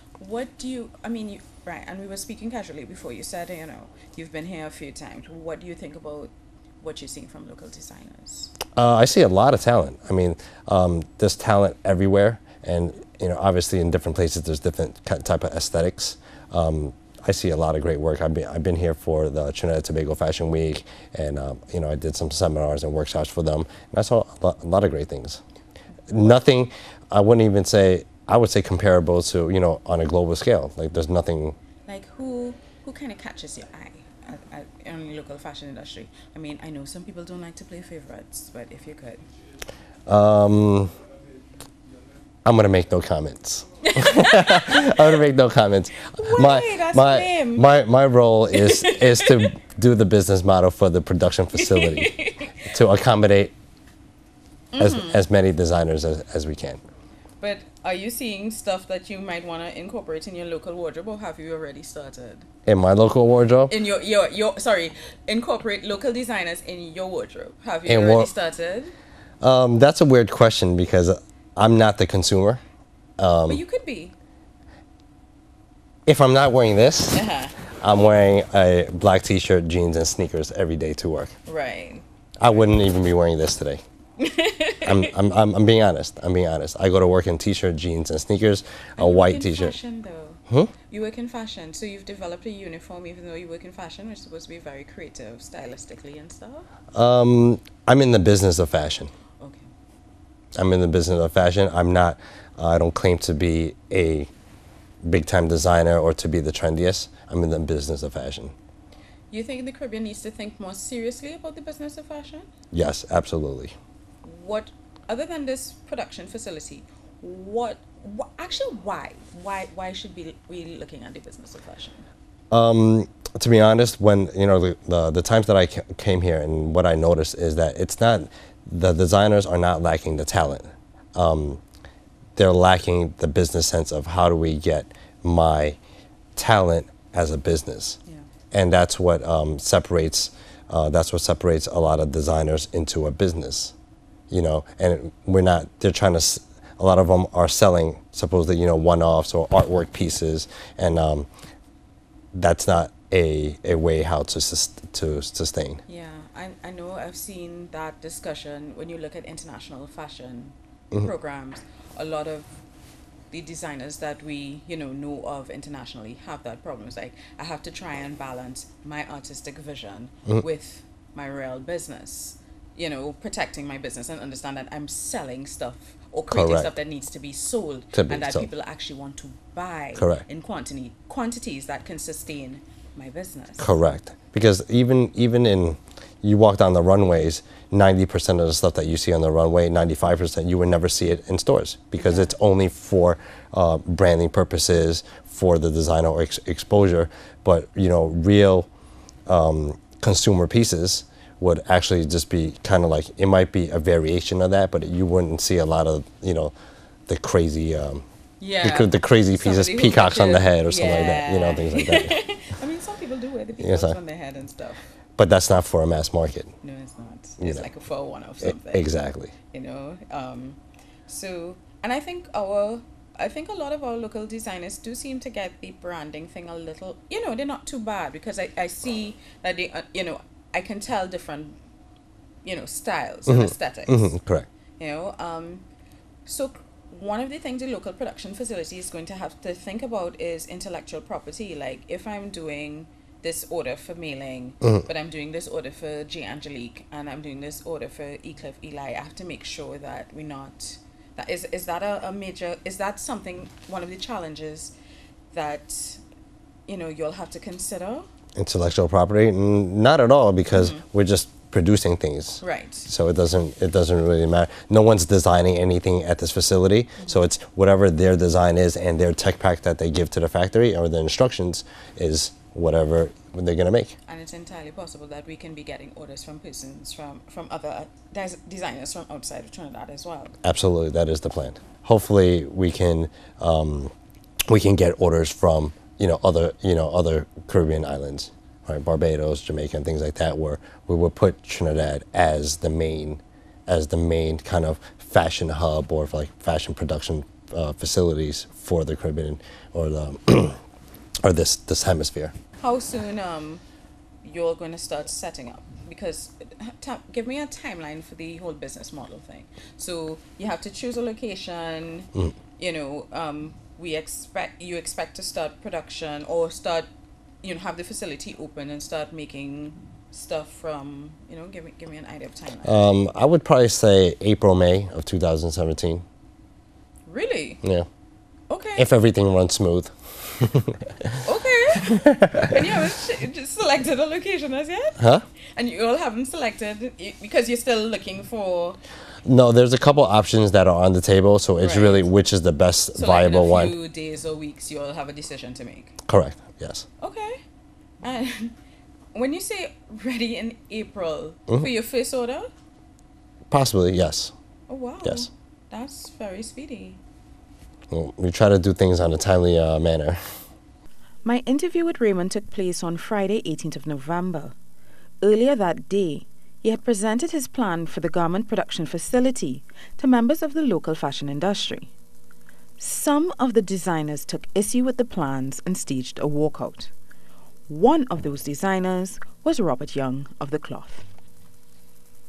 What do you? I mean, you right? And we were speaking casually before. You said you know you've been here a few times. What do you think about what you're seeing from local designers? Uh, I see a lot of talent. I mean, um, there's talent everywhere, and you know, obviously in different places there's different type of aesthetics. Um, I see a lot of great work. I've been I've been here for the Trinidad and Tobago Fashion Week, and um, you know, I did some seminars and workshops for them, and I saw a lot, a lot of great things. Nothing, I wouldn't even say. I would say comparable to you know on a global scale. Like there's nothing. Like who who kind of catches your eye at, at, in the local fashion industry? I mean, I know some people don't like to play favorites, but if you could. Um, I'm gonna make no comments. I'm gonna make no comments. Why? That's my, lame. my my role is is to do the business model for the production facility to accommodate Mm-hmm. as many designers as, as we can. But are you seeing stuff that you might want to incorporate in your local wardrobe, or have you already started? In my local wardrobe, In your your your sorry, incorporate local designers in your wardrobe. Have you In already what- started? um, that's a weird question because I'm not the consumer. Um, but you could be. If I'm not wearing this, Uh-huh. I'm wearing a black T-shirt, jeans, and sneakers every day to work. Right. I wouldn't even be wearing this today. I'm, I'm, I'm, I'm being honest. I'm being honest. I go to work in t-shirt, jeans, and sneakers, a And white work in t-shirt. Fashion, though. Hmm? You work in fashion, so you've developed a uniform, even though you work in fashion, which is supposed to be very creative, stylistically and stuff. Um, I'm in the business of fashion. Okay. I'm in the business of fashion. I'm not. Uh, I don't claim to be a big-time designer or to be the trendiest. I'm in the business of fashion. You think the Caribbean needs to think more seriously about the business of fashion? Yes, absolutely. What, other than this production facility, what, wh- actually, why? Why, why should we be looking at the business of fashion? to be honest, when you know the, the, the times that I ca- came here and what I noticed is that it's not the designers are not lacking the talent. Um, they're lacking the business sense of how do we get my talent as a business, Yeah. and that's what um, separates. Uh, that's what separates a lot of designers into a business, you know. And we're not. They're trying to. a lot of them are selling supposedly, you know, one-offs or artwork pieces, and um, that's not a, a way how to sus- to sustain. Yeah, I, I know I've seen that discussion when you look at international fashion Mm-hmm. programs. A lot of the designers that we, you know, know of internationally have that problem. It's like I have to try and balance my artistic vision Mm-hmm. with my real business. You know, protecting my business and understand that I'm selling stuff or creating Correct. stuff that needs to be sold To be and that sold. people actually want to buy Correct. in quantity quantities that can sustain my business. Correct. Because even even in you walk down the runways, ninety percent of the stuff that you see on the runway, ninety five percent, you would never see it in stores because it's only for uh, branding purposes, for the designer or ex- exposure. But you know, real um, consumer pieces would actually just be kind of like it might be a variation of that, but you wouldn't see a lot of you know the crazy. Um, Yeah. the, the crazy pieces, peacocks on the head or something like that, you know, things like that. I mean, some people do wear the peacocks on their head and stuff. But that's not for a mass market. No, it's not. You It's know. like a for one of something. Exactly. You know. Um, so, and I think our I think a lot of our local designers do seem to get the branding thing a little, you know, they're not too bad because I, I see that they, uh, you know, I can tell different, you know, styles and aesthetics. Mhm, correct. You know, um, so one of the things a local production facility is going to have to think about is intellectual property. Like if I'm doing this order for Meiling, but I'm doing this order for J. Angelique and I'm doing this order for Ecliffe Eli, I have to make sure that we're not. That is is that a, a major? Is that something? One of the challenges that you know you'll have to consider. Intellectual property? Not at all, because we're just producing things. Right. So it doesn't it doesn't really matter. No one's designing anything at this facility. So it's whatever their design is and their tech pack that they give to the factory or the instructions is whatever they're gonna make. And it's entirely possible that we can be getting orders from persons from from other des- designers from outside of Trinidad as well. Absolutely, that is the plan. Hopefully, we can um, we can get orders from you know other you know other Caribbean islands, right? Barbados, Jamaica, and things like that, where we would put Trinidad as the main as the main kind of fashion hub or like fashion production uh, facilities for the Caribbean or the or this this hemisphere. How soon um you're going to start setting up? Because give me a timeline for the whole business model thing. So you have to choose a location. You know, um, we expect you expect to start production or start, you know, have the facility open and start making stuff from. You know, give me give me an idea of timeline. Um, I would probably say April May of 2017. really? Yeah, Okay. if everything runs smooth. okay. and you haven't just selected a location as yet? Huh? And you all haven't selected because you're still looking for No, there's a couple options that are on the table, so it's Right. really which is the best so viable like in a one. days or weeks you'll have a decision to make. Correct. Yes. Okay. And when you say ready in April Mm-hmm. for your first order, Possibly. Yes. oh wow. Yes. That's very speedy. Well, we try to do things on a timely uh, manner. My interview with Raymond took place on Friday, 18th of November. Earlier that day, he had presented his plan for the garment production facility to members of the local fashion industry. Some of the designers took issue with the plans and staged a walkout. One of those designers was Robert Young of the Cloth.